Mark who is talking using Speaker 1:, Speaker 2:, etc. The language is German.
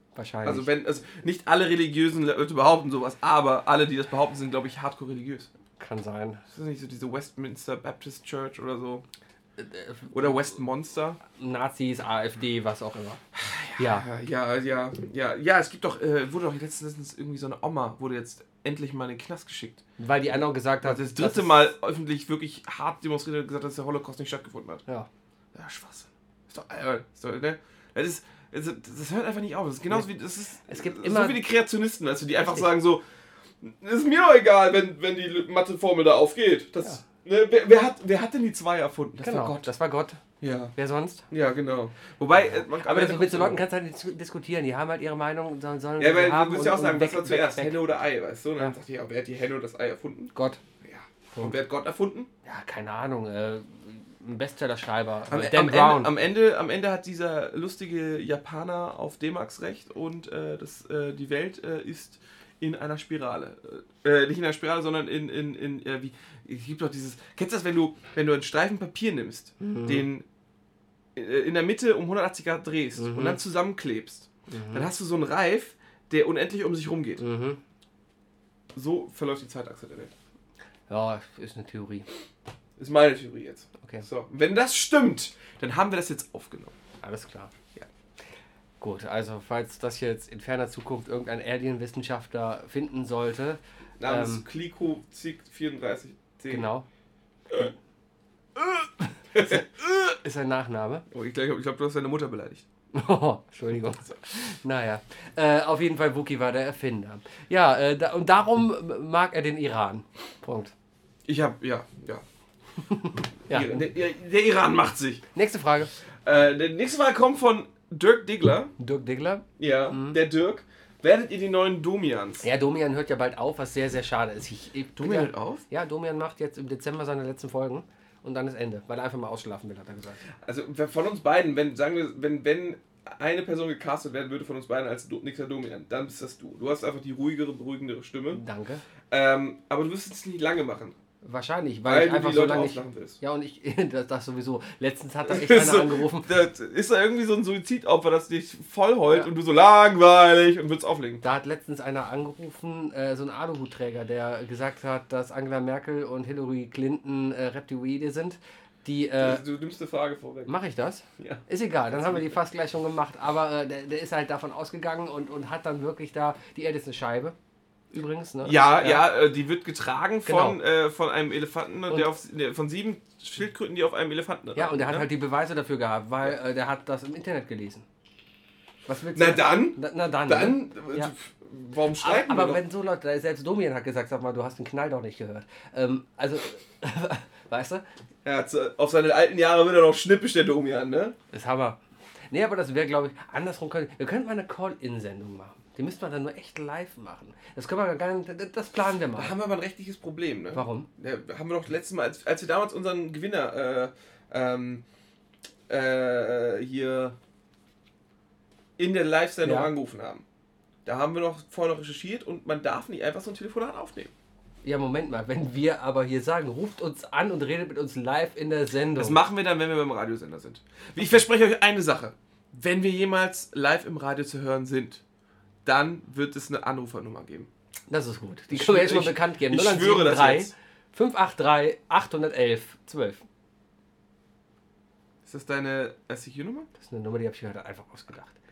Speaker 1: Wahrscheinlich.
Speaker 2: Also wenn, also nicht alle religiösen Leute behaupten sowas, aber alle, die das behaupten, sind, glaube ich, hardcore religiös.
Speaker 1: Kann sein.
Speaker 2: Ist das nicht so diese Westminster Baptist Church oder so?
Speaker 1: Äh,
Speaker 2: Oder Westmonster?
Speaker 1: Nazis, AfD, was auch immer. Ja.
Speaker 2: Ja, ja, ja, ja, ja, es gibt doch, äh, wurde doch letztens irgendwie so eine Oma, wurde jetzt endlich mal in den Knast geschickt.
Speaker 1: Weil die andere gesagt hat,
Speaker 2: Hat das dritte
Speaker 1: ist-
Speaker 2: Mal öffentlich wirklich hart demonstriert und gesagt, dass der Holocaust nicht stattgefunden hat.
Speaker 1: Ja.
Speaker 2: Ja, Schwachsinn. Ist doch albern. Ist doch, ne? Das ist. Das, das hört einfach nicht auf. Das ist genauso wie. Das ist,
Speaker 1: Es gibt
Speaker 2: so
Speaker 1: immer-
Speaker 2: wie die Kreationisten, also die einfach
Speaker 1: Richtig.
Speaker 2: sagen so, ist mir doch egal, wenn, wenn die Matheformel da aufgeht. Das, ne, wer, wer, hat, wer hat denn die zwei erfunden? Das
Speaker 1: genau.
Speaker 2: war Gott.
Speaker 1: Das war Gott.
Speaker 2: Ja.
Speaker 1: Wer sonst?
Speaker 2: Ja, genau. Wobei, äh, man,
Speaker 1: Aber
Speaker 2: man-
Speaker 1: mit so Leuten kannst du halt nicht dis- diskutieren. Die haben halt ihre Meinung, sollen, sollen
Speaker 2: Ja, weil du
Speaker 1: haben um
Speaker 2: musst ja auch sagen, was
Speaker 1: weg-
Speaker 2: war zuerst?
Speaker 1: weg- weg.
Speaker 2: Henne oder Ei, weißt du? Und dann
Speaker 1: Ja.
Speaker 2: dachte ich, ja, wer hat die Henne und das Ei erfunden?
Speaker 1: Gott.
Speaker 2: Ja. Und wer hat Gott erfunden?
Speaker 1: Ja, keine Ahnung. Äh, ein Bestsellerschreiber.
Speaker 2: Am, E-
Speaker 1: äh,
Speaker 2: am, Ende, am, Ende, am Ende hat dieser lustige Japaner auf D-Max recht und äh, das, äh, die Welt äh, ist in einer Spirale. Äh, nicht in einer Spirale, sondern in, in, in äh, wie, es gibt doch dieses, kennst du das, wenn du, wenn du einen Streifen Papier nimmst, den äh, in der Mitte um 180 Grad drehst und dann zusammenklebst, dann hast du so einen Reif, der unendlich um sich rumgeht.
Speaker 1: Mhm.
Speaker 2: So verläuft die Zeitachse der Welt.
Speaker 1: Ja, ist eine Theorie.
Speaker 2: Ist meine Theorie jetzt.
Speaker 1: Okay,
Speaker 2: So, wenn das stimmt, dann haben wir das jetzt aufgenommen.
Speaker 1: alles klar.
Speaker 2: Ja.
Speaker 1: Gut, also falls das jetzt in ferner Zukunft irgendein Alien-Wissenschaftler finden sollte,
Speaker 2: Namens
Speaker 1: Ähm.
Speaker 2: Kliko Zig 34.
Speaker 1: genau. ist, ist ein Nachname.
Speaker 2: Oh, ich glaube, ich glaub, du hast deine Mutter beleidigt.
Speaker 1: Oh, Entschuldigung. Naja, äh, auf jeden Fall Wookie war der Erfinder. Ja, äh, da, und darum mag er den Iran. Punkt.
Speaker 2: Ich habe, ja, ja.
Speaker 1: Ja.
Speaker 2: Iran- Der, der, der Iran macht sich.
Speaker 1: Nächste Frage.
Speaker 2: Äh, der nächste Mal kommt von Dirk Diggler.
Speaker 1: Dirk Diggler.
Speaker 2: Ja, der Dirk. Werdet ihr die neuen Domians?
Speaker 1: Mhm. Ja, Domian hört ja bald auf, was sehr, sehr schade ist. Ich, ich,
Speaker 2: Domian
Speaker 1: ja,
Speaker 2: hört auf?
Speaker 1: Ja, Domian macht jetzt im Dezember seine letzten Folgen und dann ist Ende, weil er einfach mal ausschlafen will, hat er gesagt.
Speaker 2: Also wer von uns beiden, wenn, sagen wir, wenn, wenn eine Person gecastet werden würde von uns beiden als Do nächster Domian, dann bist das du. Du hast einfach die ruhigere, beruhigendere Stimme.
Speaker 1: Danke.
Speaker 2: Ähm, aber du wirst es nicht lange machen,
Speaker 1: Wahrscheinlich, weil,
Speaker 2: weil,
Speaker 1: ich
Speaker 2: du
Speaker 1: einfach
Speaker 2: die
Speaker 1: so
Speaker 2: Leute
Speaker 1: lange nicht.
Speaker 2: auflachen willst.
Speaker 1: Ja, und ich, das, das sowieso. Letztens hat da echt einer
Speaker 2: So,
Speaker 1: angerufen.
Speaker 2: Da, ist da irgendwie so ein Suizidopfer, das dich voll heult
Speaker 1: Ja.
Speaker 2: und du so langweilig und willst auflegen.
Speaker 1: Da hat letztens einer angerufen, äh, so ein Aluhutträger, der gesagt hat, dass Angela Merkel und Hillary Clinton äh, Reptiloide sind. Die, äh,
Speaker 2: du nimmst eine Frage vorweg.
Speaker 1: mache ich das?
Speaker 2: Ja.
Speaker 1: Ist egal, dann haben wir die fast gleich schon gemacht. Aber äh, der, der ist halt davon ausgegangen und, und hat dann wirklich da, die Erde ist eine Scheibe. Übrigens, ne?
Speaker 2: Ja, ja, äh, die wird getragen von,
Speaker 1: Genau.
Speaker 2: äh, von einem Elefanten,
Speaker 1: Und-
Speaker 2: der auf, ne, von sieben Schildkröten, die auf einem Elefanten
Speaker 1: Ja, und er hat
Speaker 2: ne?
Speaker 1: halt die Beweise dafür gehabt, weil äh, der hat das im Internet gelesen. Was willst
Speaker 2: Na
Speaker 1: du?
Speaker 2: dann,
Speaker 1: Na, na dann. ne?
Speaker 2: dann, äh,
Speaker 1: Ja.
Speaker 2: pf, warum streiten
Speaker 1: Aber, aber
Speaker 2: wir
Speaker 1: wenn so Leute, selbst Domian hat gesagt, sag mal, du hast den Knall doch nicht gehört. Ähm, also, weißt du,
Speaker 2: noch? Ja, zu, äh, auf seine alten Jahre wird er noch schnippisch, der Domian, ne?
Speaker 1: ist Hammer. Nee, aber das wäre, glaube ich, andersrum. Können, wir könnten mal eine Call-In-Sendung machen. Die müssten wir dann nur echt live machen. Das können wir gar nicht, das- das planen wir
Speaker 2: Da
Speaker 1: mal.
Speaker 2: haben wir aber ein rechtliches Problem, ne?
Speaker 1: Warum?
Speaker 2: Ja, haben wir doch letztes Mal, als, als wir damals unseren Gewinner äh, ähm, äh, hier in der Live-Sendung
Speaker 1: Ja.
Speaker 2: angerufen haben. Da haben wir noch vorher noch recherchiert und man darf nicht einfach so ein Telefonat aufnehmen.
Speaker 1: Ja, Moment mal, wenn wir aber hier sagen, ruft uns an und redet mit uns live in der Sendung.
Speaker 2: Das machen wir dann, wenn wir beim Radiosender sind. Ich verspreche euch eine Sache. Wenn wir jemals live im Radio zu hören sind, dann wird es eine Anrufernummer geben.
Speaker 1: Das ist gut. Die
Speaker 2: Ich
Speaker 1: können wir jetzt
Speaker 2: schwöre-
Speaker 1: schon mal bekannt geben.
Speaker 2: ich- ich schwöre das
Speaker 1: 0173
Speaker 2: jetzt.
Speaker 1: 583 811 12.
Speaker 2: Ist das deine SCQ-Nummer?
Speaker 1: Das ist eine Nummer, die habe ich mir heute einfach ausgedacht.